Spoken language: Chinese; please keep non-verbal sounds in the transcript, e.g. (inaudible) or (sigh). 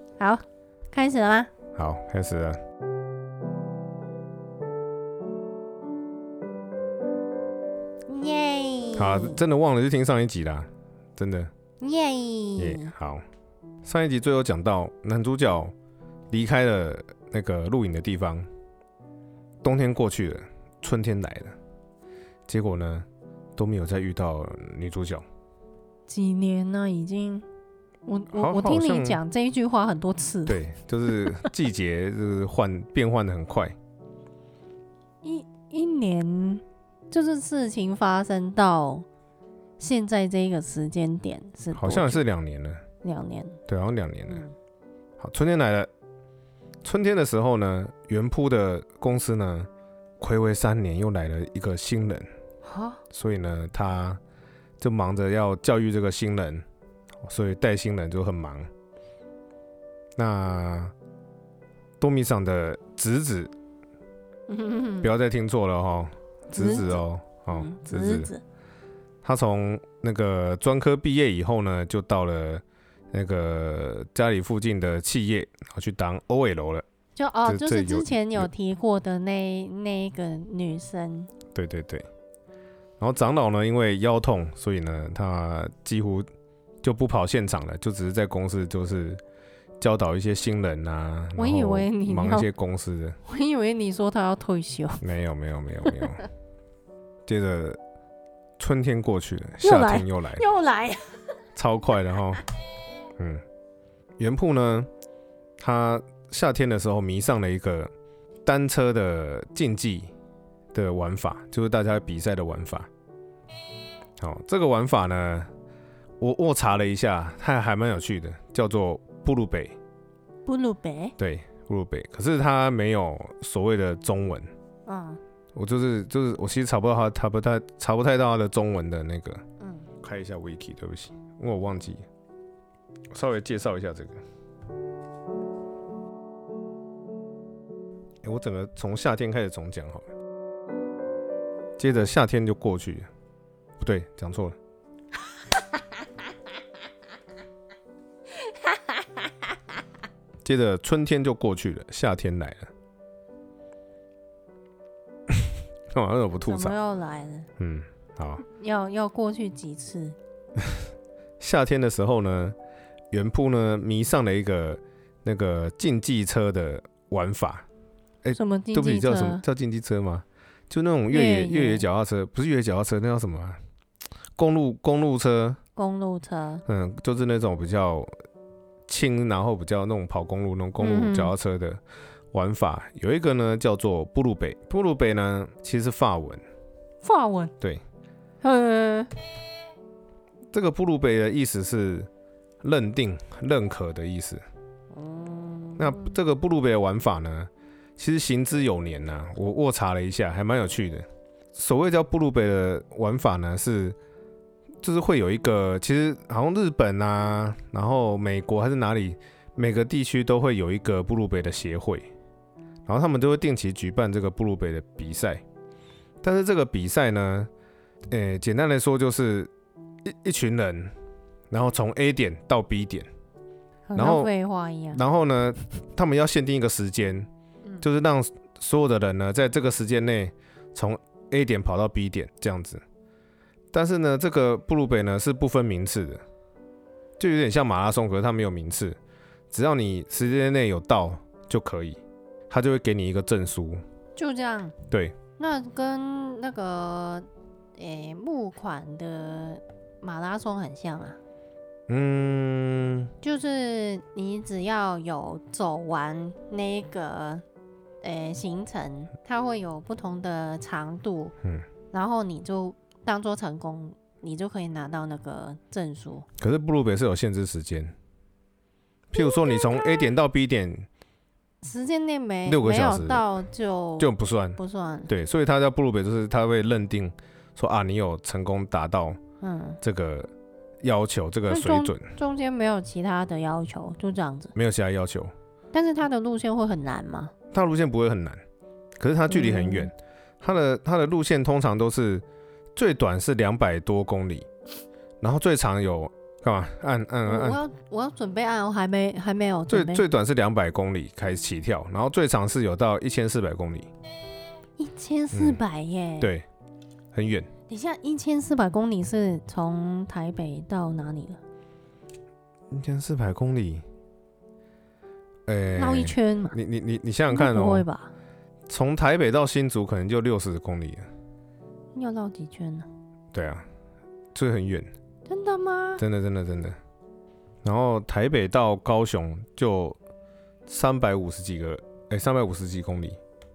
好，开始了吗？好，开始了。耶！好，真的忘了去听上一集啦，真的也、耶！好。上一集最后讲到男主角离开了那个录影的地方，冬天过去了，春天来了，结果呢都没有再遇到女主角，几年了，已经，我好我我听好像你讲这一句话很多次，，对，就是季节就是换变换的很快，一一年就是事情发生到现在这个时间点是好像多久是两年了，两年，对，好像两年了。嗯，好，春天来了。春天的时候呢，原铺的公司呢，暌违三年又来了一个新人，好，所以呢，他就忙着要教育这个新人，所以带新人就很忙。那多米桑的侄子，嗯不要再听错了哦，侄侄子子哦，哦嗯，侄侄子，子，他从那个专科毕业以后呢，就到了那个家里附近的企业，然后去当 OL 了。就哦，这就这是有之前有有提过的那那一个女生，对对对。然后长老呢，因为腰痛，所以呢，他几乎就不跑现场了，就只是在公司就是教导一些新人啊。我然以后为你忙要一些公司的， (laughs) 我以为你说她要退休，没有没有没有没有。接着春天过去了，又夏来天又来了， (laughs) 又来，超快的哈。嗯，原铺呢，他夏天的时候迷上了一个单车的竞技的玩法，就是大家比赛的玩法。好，这个玩法呢，我我查了一下，它还蛮有趣的，叫做布鲁北。 (laughs) 布鲁贝对，呼噜贝，可是它没有所谓的中文，嗯我就是就是我其实查不到它，查不太查不太到它的中文的那个。嗯，开一下 wiki，对不起，因为我忘记。稍微介绍一下这个。哎、我整个从夏天开始总讲好了，接着夏天就过去了，不对，讲错了。接着春天就过去了，夏天来了。 (laughs) 干嘛那么不吐怎槽么？又来了？嗯，好。要要过去几次？夏天的时候呢，原铺呢迷上了一个那个竞技车的玩法，哎什么经对不济起，车叫？什么叫竞技车吗？就那种越野越野越野脚踏车，不是越野脚踏车，那叫什么啊？公路公路车，公路车？嗯，就是那种比较轻，然后比较那种跑公路那种公路嗯脚踏车的玩法。有一个呢叫做布鲁北，布鲁北呢其实是法文，法文？对，呃，这个布鲁北的意思是认定、认可的意思。嗯，那这个布鲁贝的玩法呢，其实行之有年呐、我我查了一下，还蛮有趣的。所谓叫布鲁贝的玩法呢，是就是会有一个，其实好像日本啊，然后美国还是哪里，每个地区都会有一个布鲁贝的协会，然后他们都会定期举办这个布鲁贝的比赛。但是这个比赛呢，呃，简单来说就是一一群人，然后从 A 点到 B 点。好然后像废话一样。然后呢，他们要限定一个时间，嗯就是让所有的人呢，在这个时间内从 A 点跑到 B 点这样子。但是呢，这个布鲁北呢是不分名次的，就有点像马拉松，可是它没有名次，只要你时间内有到就可以，他就会给你一个证书。就这样。对，那跟那个诶、募款的马拉松很像啊，嗯，就是你只要有走完那个诶、行程，它会有不同的长度，嗯，然后你就当做成功，你就可以拿到那个证书。可是布鲁北是有限制时间，譬如说你从 A 点到 B 点时间内没六个没小时有到就就不算，不算，对，所以他叫布鲁北，就是他会认定说啊，你有成功达到嗯，这个要求、这个那水中准，中间没有其他的要求，就这样子。没有其他要求。但是它的路线会很难吗？它的路线不会很难，可是它距离很远，嗯它的它的路线通常都是最短是两百多公里，然后最长有干嘛？按按按我我按，要我要准备按，我还没还没有嗯最准备。最短是两百公里开始起跳，然后最长是有到一千四百公里，一千四百耶！，嗯对，很远。等一下一千四百公里是从台北到哪里了？嗯一千四百公里，呃、绕一圈嘛？你你你你想想看应该哦、不会吧？从台北到新竹可能就六十公里了，要绕几圈呢？对啊，这很远，真的吗？真的真的真的。然后台北到高雄就三百五十几个，哎、3三百五十几公里，